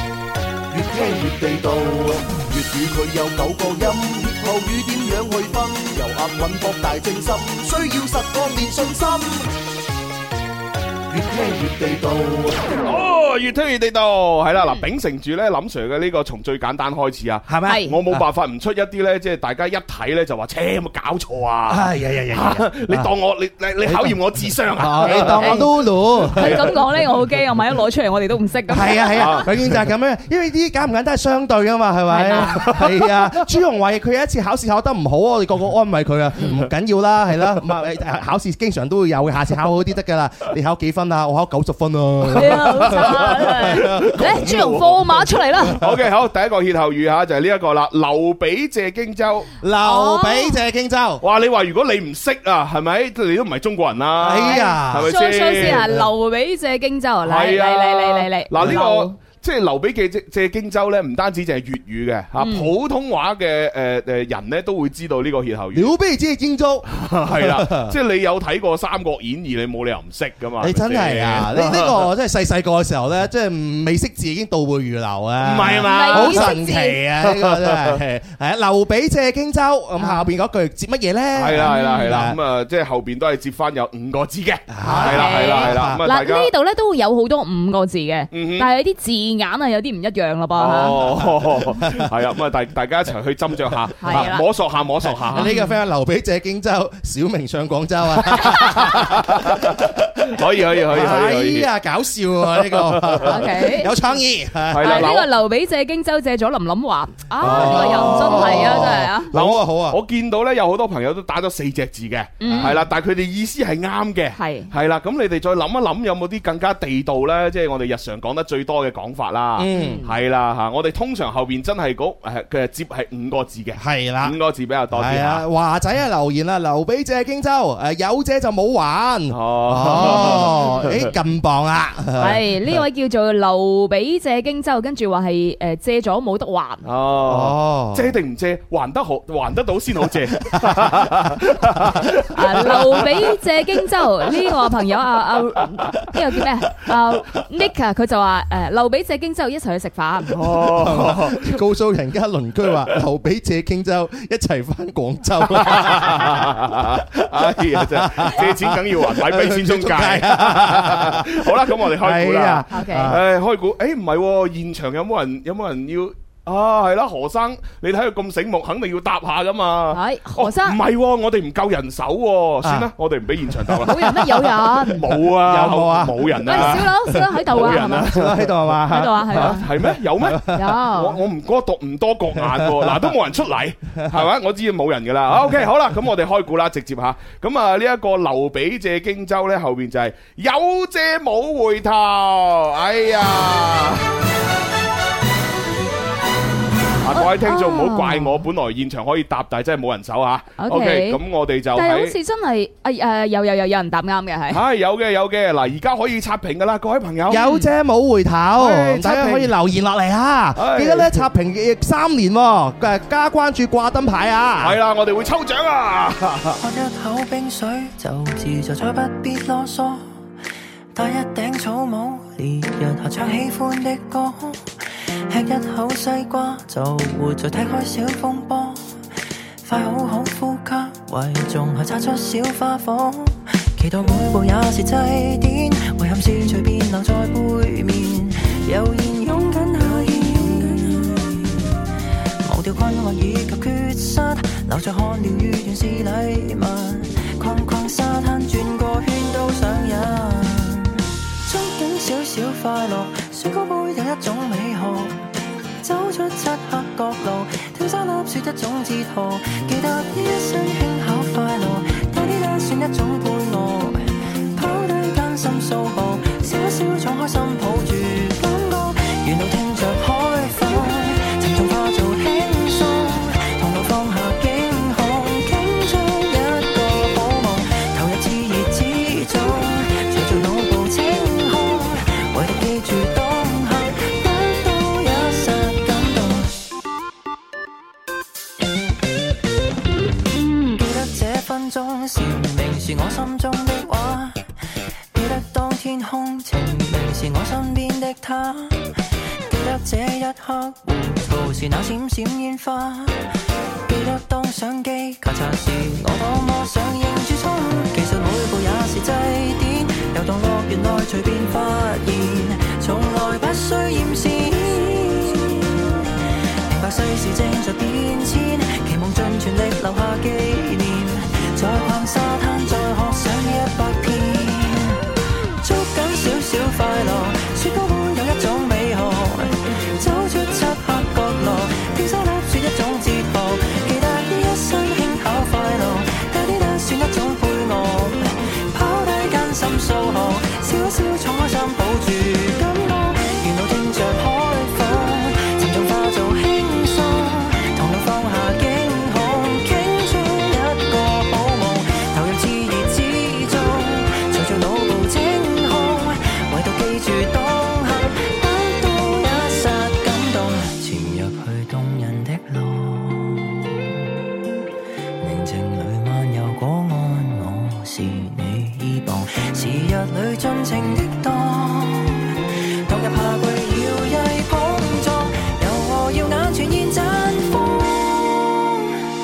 越聽越地道，粵語佢有九個音，歇後語點樣去分？由押韻博大精深，需要實幹練信心。越聽越地道，哦，越聽越地道，係啦，嗱，秉承住咧林 Sir 嘅呢個從最簡單開始啊，係咪？係我冇辦法唔出一啲咧，即係大家一睇咧就話，切有冇搞錯啊！哎呀 呀呀！呀你當我你你你考驗我智商啊！哦，你當我 Lulu。佢咁講咧，我好驚，我萬一攞出嚟，我哋都唔識咁。係啊係啊，永遠就係咁樣，因為呢啲簡唔簡單係相對噶嘛，係咪？係啊，朱紅話佢有一次考試考得唔好，我哋個個安慰佢啊，唔緊要啦，係啦，唔係考試經常都會有嘅，下次考好啲得㗎啦。你考幾分啊？我考九十分啊！係啊，好慘嚟，朱紅放馬出嚟啦！ OK，好，第一個歇後語吓就係呢一個啦，劉備借荊州。劉備謝荊州，哇，你話如果你唔識啊，係咪？你都唔係中國人啦。哎呀係咪衰先？衰先啊，留俾借荊州嚟嚟係啊嚟嚟嚟嚟。嗱呢個。即係劉備嘅借借荊州咧，唔單止淨係粵語嘅嗯嚇，普通話嘅誒誒人咧都會知道呢個歇後語， 劉備謝荊州，係 啦。即係你有睇過《三國演義》，你冇理由唔識噶嘛？你真咪係先 啊！呢呢個我真係細細個嘅時候咧，即係未識字已經倒背如流啊！唔係嘛？好神奇啊！呢個真係係啊！劉備借荊州，咁下邊嗰句接乜嘢咧？係啦係啦係啦，嗯咁啊即係後邊都係接翻有五個字嘅，係啦係啦係啦，咁啊大嗱家呢度咧都會有好多五個字嘅，嗯哼但係有啲字眼啊有啲唔一樣啦噃。哦， 係啊，咁啊大大家一齊去斟酌下，係啦啊摸索下摸索下。呢個 friend 話劉備借荊州，小明上廣州啊！可以可以 可以可以可以。哎呀，搞笑啊 呢個 OK 有創意。係啊啦，呢個嗱劉備借荊州借咗林林華啊，Ờ. 呢個又真係啊，真係啊，嗱好我啊好啊，嗯我見到咧有好多朋友都打咗四隻字嘅，係啦，但係佢哋意思係啱嘅，係係啦，咁你哋再諗一諗有冇啲更加地道咧，即係我哋日常講得最多嘅講法啦，嗯係啦嚇，我哋通常後邊真係嗰誒嘅接係五個字嘅，係啦五。個字比較多啲啊係嚇啊，，華仔啊留言啦，劉備借 荊州，誒有借就冇還。哦。 哦，誒咁磅啦，係呢位叫做劉備借荊州，跟住話係誒借咗冇得還。 哦，哦，借定唔借，還得好，還得到先好借。 啊，劉備借荊州呢個朋友啊啊，呢個叫咩啊啊？Nick Ờ, 啊，佢就話誒劉備借荊州一齊去食飯。哦，告訴人家鄰居 話劉備借荊州，一齊翻廣州。哎呀，真係借錢梗要還，買俾錢中 介。 好啦，咁我哋 開估係啦啊。 OK，诶，開估，诶，唔係喎，現場有冇人有冇人要？啊，係啦，何生，你睇佢咁醒目，肯定要答下噶嘛。係啊何生哦唔係喎，我哋唔夠人手喎，算啦啊，我哋唔俾現場答啦。冇人乜有人？冇啊， 有冇啊冇人喂，啊小，佬，小佬喺度啊，係嘛？喺度係 嘛？喺度啊，係嘛？係咩？有咩？我有我唔多讀唔多國眼 喎，嗱都冇人出嚟，係咪？我知冇人噶啦。啊 OK，好啦，咁我哋開估啦，直接吓。咁啊呢一個劉備借荊州咧，後邊就係有借冇回頭。哎呀！啊，各位聽眾唔好怪我，本來現場可以答，但係真係冇人手吓。 OK 咁我哋就但係好喺似真係誒誒有有有有人答啱嘅係。係有嘅有嘅。嗱，而家可以刷屏噶啦，各位朋友。有啫冇回唉頭，大家可以留言落嚟啊！唉記得咧刷屏三年喎，誒加關注掛燈牌啊！係啦，我哋會抽獎啊！喝一口冰水，就自在，再不必啰嗦。戴一頂草帽，烈日下唱喜歡的歌。吃一口西瓜，就活在踢開小風波。快好好呼吸，為仲夏擦出小花火。期待每步也是祭典，遺憾是隨便留在背面，悠然擁緊下意。忘掉困惑以及缺失，留在汗聊與原是禮物，逛逛沙灘轉個圈都上癮。捉緊少少快樂，雪糕杯有一種美好，走出漆黑角落，跳沙粒算一種哲學，記得呢一生輕巧快樂，大啲啦算一種伴樂，跑低艱辛數學，笑一笑敞開心抱住感覺，沿路聽着海風。沉重化做輕鬆，同路放下驚恐，傾出一個好夢，投入熾熱之中，隨著腦部清空，唯獨記住當下，得到一剎感動。記得這分鐘，蟬鳴是我心中的畫。記得當天空晴明是我身邊的他。記得這一刻，糊塗是那閃閃煙花。記得當相機咔嚓時，我多麼想認住衝。其實每步也是祭典，遊蕩樂園內隨便發現，從來不需驗線。明白世事正在變遷，期望盡全力留下紀念。再逛沙灘，再學上一百遍，捉緊少少快樂，雪糕會有一種美學。走出漆黑角落，跳沙粒算一種哲學。記得呢一生輕巧快樂，大啲啦算一種配樂。拋低艱辛數學，笑一笑敞開心抱住感覺，沿路聽着海風。沉重化做輕鬆，同路放下驚恐，傾出一個好夢，投入熾熱之中，隨著腦部清空，唯獨記住當下，得到一剎感動，潛入去動人的浪，寧靜裏漫遊果安，我是你依傍，時日裏盡情的蕩。當入夏季搖曳碰撞，柔和耀眼全現綻放。